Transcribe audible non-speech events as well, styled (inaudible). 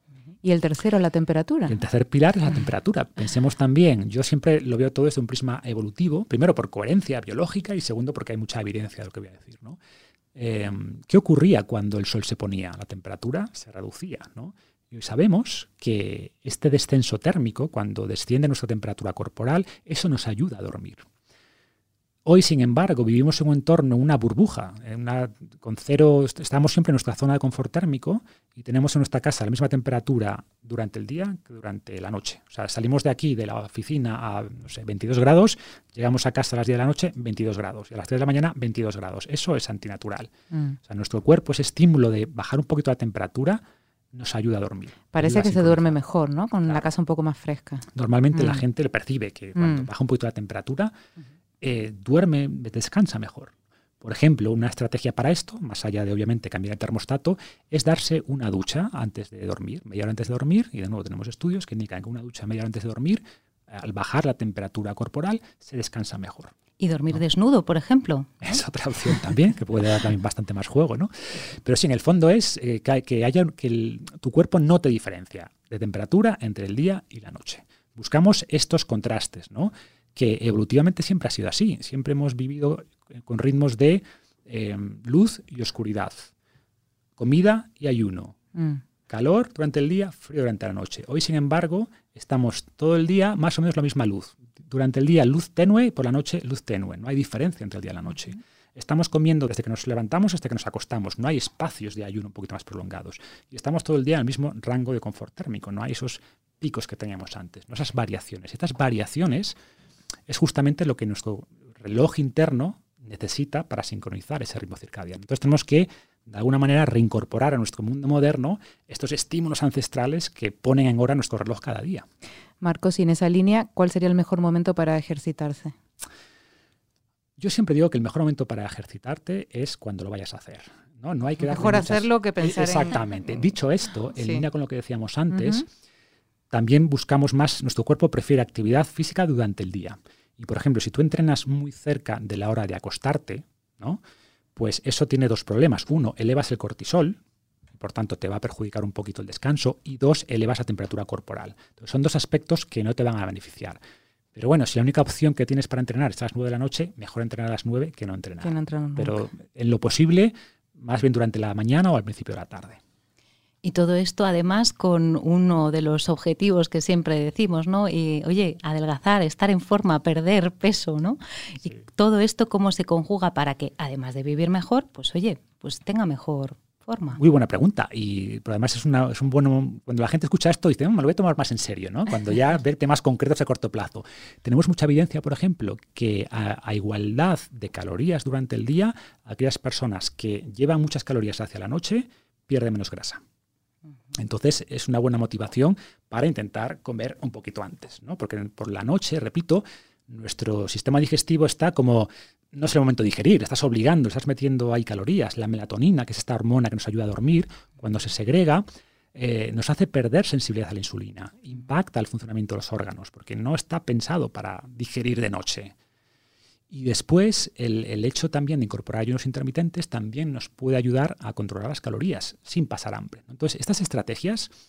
Y el tercero, la temperatura. el tercer pilar es la temperatura. Pensemos también, yo siempre lo veo todo desde un prisma evolutivo, primero por coherencia biológica y segundo porque hay mucha evidencia de lo que voy a decir. ¿no? Eh, ¿Qué ocurría cuando el sol se ponía? La temperatura se reducía. ¿no? Y sabemos que este descenso térmico, cuando desciende nuestra temperatura corporal, eso nos ayuda a dormir. Hoy, sin embargo, vivimos en un entorno, una burbuja, con cero, estamos siempre en nuestra zona de confort térmico y tenemos en nuestra casa la misma temperatura durante el día que durante la noche. O sea, salimos de aquí, de la oficina, a no sé, 22 grados, llegamos a casa a las 10 de la noche, 22 grados, y a las 3 de la mañana, 22 grados. Eso es antinatural. Mm. O sea, nuestro cuerpo, ese estímulo de bajar un poquito la temperatura, nos ayuda a dormir. Parece que se duerme mejor, ¿no? Con la casa un poco más fresca. Normalmente la mm. gente le percibe que cuando mm. baja un poquito la temperatura, eh, duerme, descansa mejor. Por ejemplo, una estrategia para esto, más allá de obviamente cambiar el termostato, es darse una ducha antes de dormir, media hora antes de dormir, y de nuevo tenemos estudios que indican que una ducha media hora antes de dormir, al bajar la temperatura corporal, se descansa mejor. Y dormir desnudo, por ejemplo. (laughs) Es otra opción también, que puede dar también bastante más juego, ¿no? Pero sí, en el fondo es eh, que, haya, que tu cuerpo no te diferencia de temperatura entre el día y la noche. Buscamos estos contrastes, ¿no? Que evolutivamente siempre ha sido así. Siempre hemos vivido con ritmos de eh, luz y oscuridad, comida y ayuno, mm. calor durante el día, frío durante la noche. Hoy, sin embargo, estamos todo el día más o menos la misma luz, durante el día luz tenue y por la noche luz tenue. No hay diferencia entre el día y la noche. Estamos comiendo desde que nos levantamos hasta que nos acostamos. No hay espacios de ayuno un poquito más prolongados. Y estamos todo el día en el mismo rango de confort térmico. No hay esos picos que teníamos antes, no esas variaciones. Estas variaciones es justamente lo que nuestro reloj interno necesita para sincronizar ese ritmo circadiano. Entonces tenemos que, de alguna manera, reincorporar a nuestro mundo moderno estos estímulos ancestrales que ponen en hora nuestro reloj cada día. Marcos, y en esa línea, ¿cuál sería el mejor momento para ejercitarse? Yo siempre digo que el mejor momento para ejercitarte es cuando lo vayas a hacer. No, no hay que Mejor hacerlo que pensar Exactamente. (laughs) Dicho esto, en línea con lo que decíamos antes, también buscamos más, nuestro cuerpo prefiere actividad física durante el día. Y por ejemplo, si tú entrenas muy cerca de la hora de acostarte, ¿no? pues eso tiene dos problemas. Uno, elevas el cortisol, por tanto te va a perjudicar un poquito el descanso, y dos, elevas la temperatura corporal. son dos aspectos que no te van a beneficiar. Pero bueno, si la única opción que tienes para entrenar es a las 9 de la noche, mejor entrenar a las 9 que no entrenar. Pero en lo posible, más bien durante la mañana o al principio de la tarde. Y todo esto además con uno de los objetivos que siempre decimos, ¿no? Y oye, adelgazar, estar en forma, perder peso, ¿no? Y todo esto cómo se conjuga para que además de vivir mejor, pues oye, pues tenga mejor forma. Muy buena pregunta. Y además es, una, es un bueno. Cuando la gente escucha esto, dice, me lo voy a tomar más en serio, ¿no? Cuando ya (laughs) ver temas concretos a corto plazo. Tenemos mucha evidencia, por ejemplo, que a, igualdad de calorías durante el día, aquellas personas que llevan muchas calorías hacia la noche pierden menos grasa. Entonces es una buena motivación para intentar comer un poquito antes, ¿no? Porque por la noche, repito, nuestro sistema digestivo está como no es el momento de digerir, estás obligando, estás metiendo ahí calorías. La melatonina, que es esta hormona que nos ayuda a dormir, cuando se segrega, eh, nos hace perder sensibilidad a la insulina, impacta el funcionamiento de los órganos, porque no está pensado para digerir de noche. Y después, el, hecho también de incorporar ayunos intermitentes también nos puede ayudar a controlar las calorías sin pasar hambre. Entonces, estas estrategias,